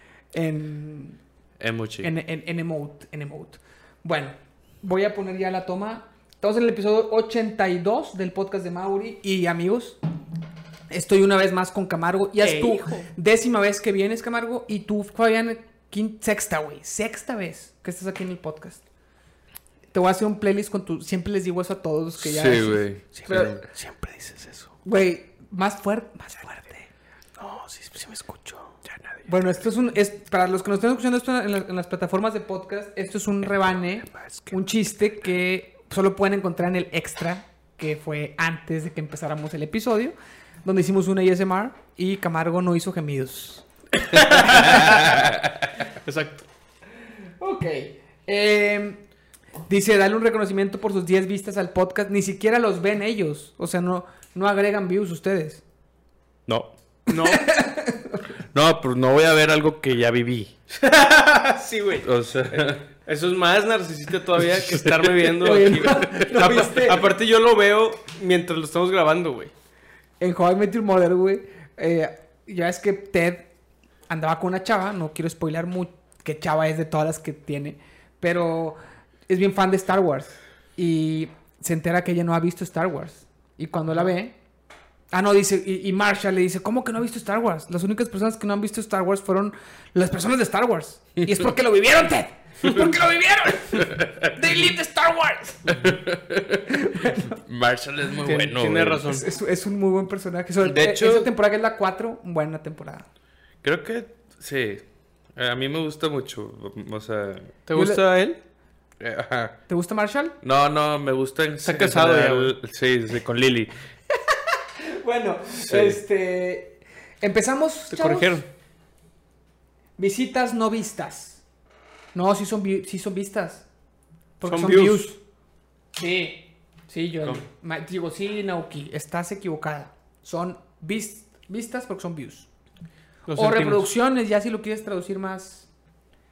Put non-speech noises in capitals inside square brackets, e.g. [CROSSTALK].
en, Emoji. en, en- en emote, en emote. Bueno, voy a poner ya la toma. Estamos en el episodio 82 del podcast de Mauri. Y amigos, estoy una vez más con Camargo. Ya es Ey, tu hijo. décima vez que vienes, Camargo. Y tú, Fabián, quin- sexta, güey. Sexta vez que estás aquí en el podcast. Te voy a hacer un playlist con tu... Siempre les digo eso a todos que ya... Sí, güey. Siempre, [LAUGHS] Siempre dices eso. güey, más fuerte, más fuerte. No, sí, sí me escucho. Ya nadie. Bueno, esto es un. Es, para los que nos están escuchando esto en, la- en las plataformas de podcast, esto es un rebane, un chiste que solo pueden encontrar en el extra, que fue antes de que empezáramos el episodio, donde hicimos una ASMR y Camargo no hizo gemidos. Exacto. Ok. eh, dice, dale un reconocimiento por sus 10 vistas al podcast. Ni siquiera los ven ellos. O sea, no, no agregan views ustedes. No. No. No, pues no voy a ver algo que ya viví. sí, güey. O [LAUGHS] sea, Eso es más narcisista todavía que [LAUGHS] estarme [LAUGHS] viendo Oye, aquí. no, güey. no Apa- viste. Aparte yo lo veo mientras lo estamos grabando, güey. En How I Met Your Mother, güey, eh, ya es que Ted andaba con una chava, no quiero spoiler mucho, que chava es de todas las que tiene, pero es bien fan de Star Wars y se entera que ella no ha visto Star Wars. Y cuando la ve, ah, no, dice, y, y Marsha le dice, ¿cómo que no ha visto Star Wars? Las únicas personas que no han visto Star Wars fueron las personas de Star Wars. Y es porque lo vivieron, Ted. Porque [LAUGHS] lo vivieron. They lived Star Wars. Marshall es muy Tien- bueno. tiene güey. razón. Es, es- es un muy buen personaje. Sobre- De hecho- esa temporada que es la 4, buena temporada. Creo que sí. Eh, A mí me gusta mucho. O sea. ¿Te Yo gusta él? eh, Ajá. ¿Te gusta Marshall? No, no, me gusta. en- Está en casado ya, general- Sí, sí, con Lily. Bueno, Sí. este. Empezamos. Te chavos. corrigieron. Visitas no vistas. No, sí son, vi- sí son vistas. Porque son, Son views. views. Sí. Sí, yo ¿Cómo? ma- digo, sí, Naoki, estás equivocada. Son vis- vistas porque son views. Lo o sentimos. reproducciones, ya si lo quieres traducir más,